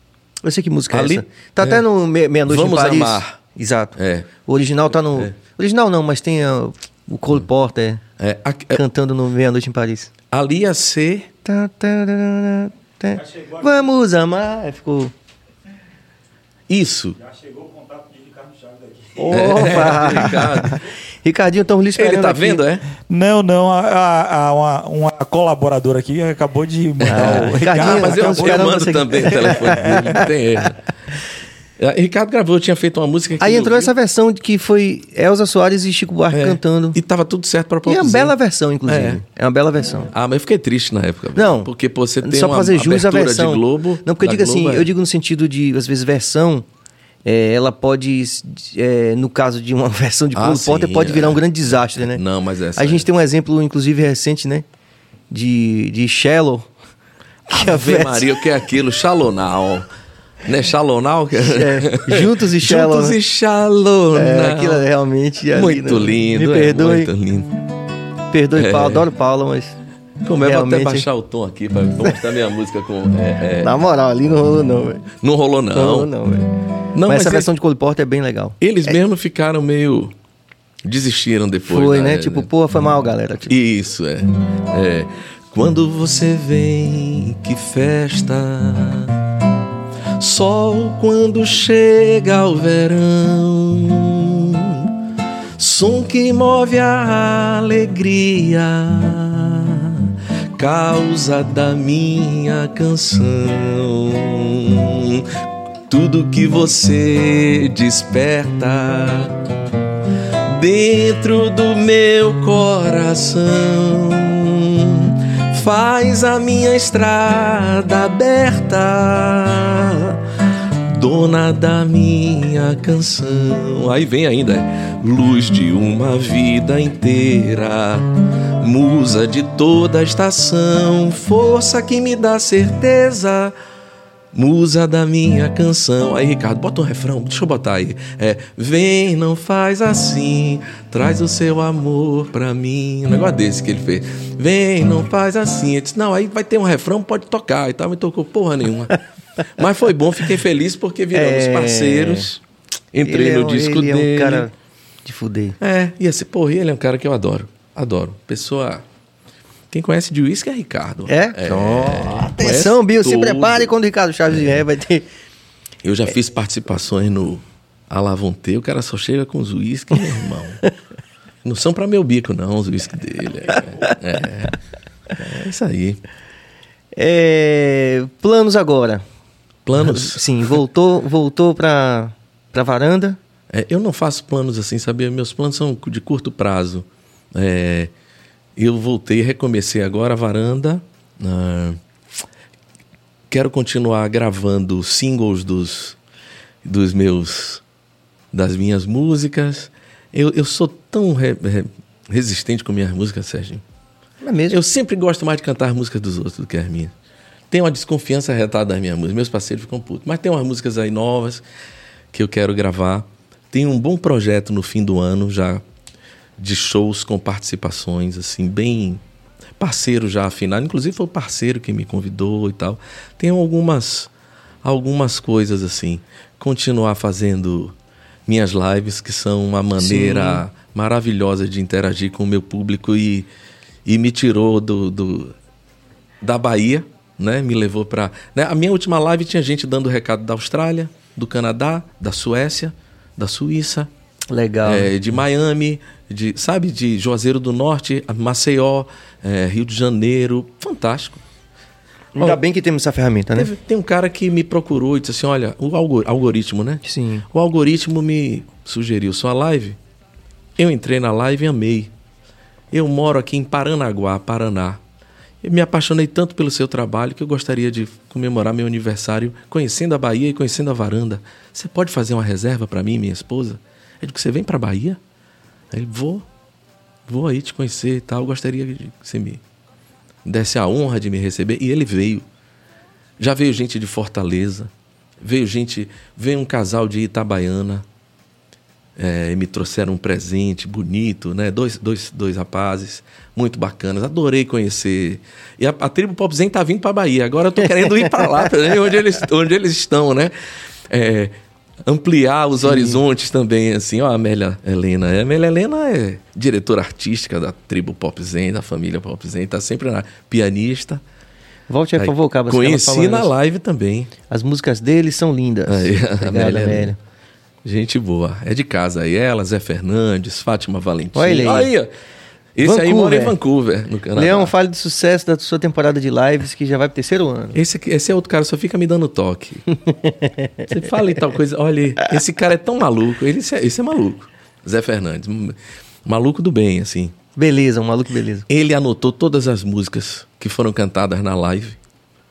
Eu sei que música Ali- é essa. Tá até no Me- Meia-Noite em Vamos Paris. Amar. Exato. É. O original tá no. Original não, mas tem ah, o Cole Porter É, a- é, cantando no Meia-Noite em Paris. ali ia ser Tá, tá, tá, tá, tá. Vamos amar. Ficou. isso. Já chegou o contato de Ricardo Chaves aqui. Opa! Ricardo. Ricardinho, estamos lhe esperando. Ele tá aqui. vendo, é? Não, não, a, a- a- uma, uma colaboradora aqui acabou de mandar Ah, o Ricardinho, Ah, mas eu, eu mando você também o telefone dele, não tem erro. É, Ricardo gravou, eu tinha feito uma música Aí entrou essa versão de que foi Elza Soares e Chico Buarque É, cantando. E tava tudo certo pra E é produzir. uma bela versão, inclusive. É, uma bela versão. Ah, mas eu fiquei triste na época. Não. Porque pô, você tem só uma pra fazer jus à versão. de Globo. Não, porque eu digo assim, Globo, é- eu digo no sentido de, às vezes, versão. É, ela pode, é, no caso de uma versão de Ah, Cole Porter, sim, pode é. virar um grande desastre, né? Não, mas essa A gente é. tem um exemplo, inclusive, recente, né? De, de Shallow. Que a Ave vers- Maria, o que é aquilo? Shalonal. Né? Shalonal? É, Juntos e Shallow. Juntos né? e Shalonal. É, aquilo é realmente. ali, Muito né? lindo. Me é perdoe, muito lindo. perdoe, É. Paulo. Adoro Paulo, mas. Como é, eu vou até Realmente. baixar o tom aqui pra mostrar minha música com... é, é, Na moral, ali não rolou, não, velho. Não rolou, não. Não rolou, não, velho. Não, mas, mas essa ele- versão de Cole Porter é bem legal. Eles mesmo ficaram meio... Desistiram depois. Foi, da- né? Tipo, pô, foi mal, galera. Tipo, Isso, é. é. Quando você vem, que festa. Sol quando chega o verão. Som que move a alegria. Causa da minha canção. Tudo que você desperta dentro do meu coração. Faz a minha estrada aberta, dona da minha canção. Aí vem ainda, é, luz de uma vida inteira, musa de toda a estação, força que me dá certeza. Musa da minha canção. Aí, Ricardo, bota um refrão, deixa eu botar aí. É, vem, não faz assim, traz o seu amor pra mim. Um negócio desse que ele fez. Vem, não faz assim. Ele disse, não, aí vai ter um refrão, pode tocar e tal. Não tocou porra nenhuma. Mas foi bom, fiquei feliz porque viramos É. parceiros. Entrei ele é no um- disco ele dele. É um cara de fuder. É, e assim, porra, ele é um cara que eu adoro. Adoro. Pessoa. Quem conhece de uísque é Ricardo. É? Ó, Atenção, conhece Bill, se prepare quando o Ricardo Chaves vier, vai ter. Eu já fiz participações no Alavonte, o cara só chega com os uísques, meu irmão. Não são pra meu bico, não, os uísques dele. É, é, é isso aí. É, planos agora. Planos. Sim, voltou, voltou pra, pra varanda. É, eu não faço planos assim, sabia? Meus planos são de curto prazo. É, eu voltei, recomecei agora a varanda. ah, quero continuar gravando singles dos, dos meus das minhas músicas. Eu, eu sou tão re- re- resistente com minhas músicas, Sérgio. É mesmo. Eu sempre gosto mais de cantar as músicas dos outros do que as minhas. Tenho uma desconfiança retada das minhas músicas. Meus parceiros ficam putos. Mas tem umas músicas aí novas que eu quero gravar. Tem um bom projeto no fim do ano já de shows com participações, assim, bem parceiro já afinado. Inclusive foi o parceiro que me convidou e tal. Tem algumas, algumas coisas assim. Continuar fazendo minhas lives, que são uma maneira maravilhosa de interagir com o meu público e, e me tirou do, do da Bahia, né? Me levou para. Né? A minha última live tinha gente dando recado da Austrália, do Canadá, da Suécia, da Suíça, Legal. é, de Miami, de sabe, de Juazeiro do Norte, Maceió, é, Rio de Janeiro, fantástico. Ainda Ó, bem que temos essa ferramenta, né? Teve- tem um cara que me procurou e disse assim: olha, o algo- algoritmo, né? Sim. O algoritmo me sugeriu sua live. Eu entrei na live e amei. Eu moro aqui em Paranaguá, Paraná. Eu me apaixonei tanto pelo seu trabalho que eu gostaria de comemorar meu aniversário conhecendo a Bahia e conhecendo a varanda. Você pode fazer uma reserva para mim e minha esposa? Eu digo, você vem para Bahia? Ele, vou. Vou aí te conhecer e tal. Gostaria que você me desse a honra de me receber. E ele veio. Já veio gente de Fortaleza, veio gente, veio um casal de Itabaiana, é, e me trouxeram um presente bonito, né? Dois, dois, dois rapazes muito bacanas. Adorei conhecer. E a, a tribo Pop Zen tá vindo para Bahia. Agora eu tô querendo ir para lá, também, onde eles, onde eles estão, né? É, ampliar os horizontes também, assim. Ó, a Amélia Helena. A Amélia Helena é diretora artística da tribo Pop Zen, da família Pop Zen. Tá sempre na pianista. Volte a Aí, favor, Cabas. Conheci na live também. As músicas deles são lindas. Aí, a Obrigado, Amélia. Amélia. Gente boa. É de casa aí. Ela, Zé Fernandes, Fátima Valentim. Olha ele aí. Esse aí Vancouver. mora em Vancouver, no Canadá. Leão, fale do sucesso da sua temporada de lives, que já vai pro terceiro ano. Esse, esse é outro cara, só fica me dando toque. Você fala e tal coisa. Olha, esse cara é tão maluco. Ele, esse, é, esse é maluco. Zé Fernandes. Maluco do bem, assim. Beleza, um maluco beleza. Ele anotou todas as músicas que foram cantadas na live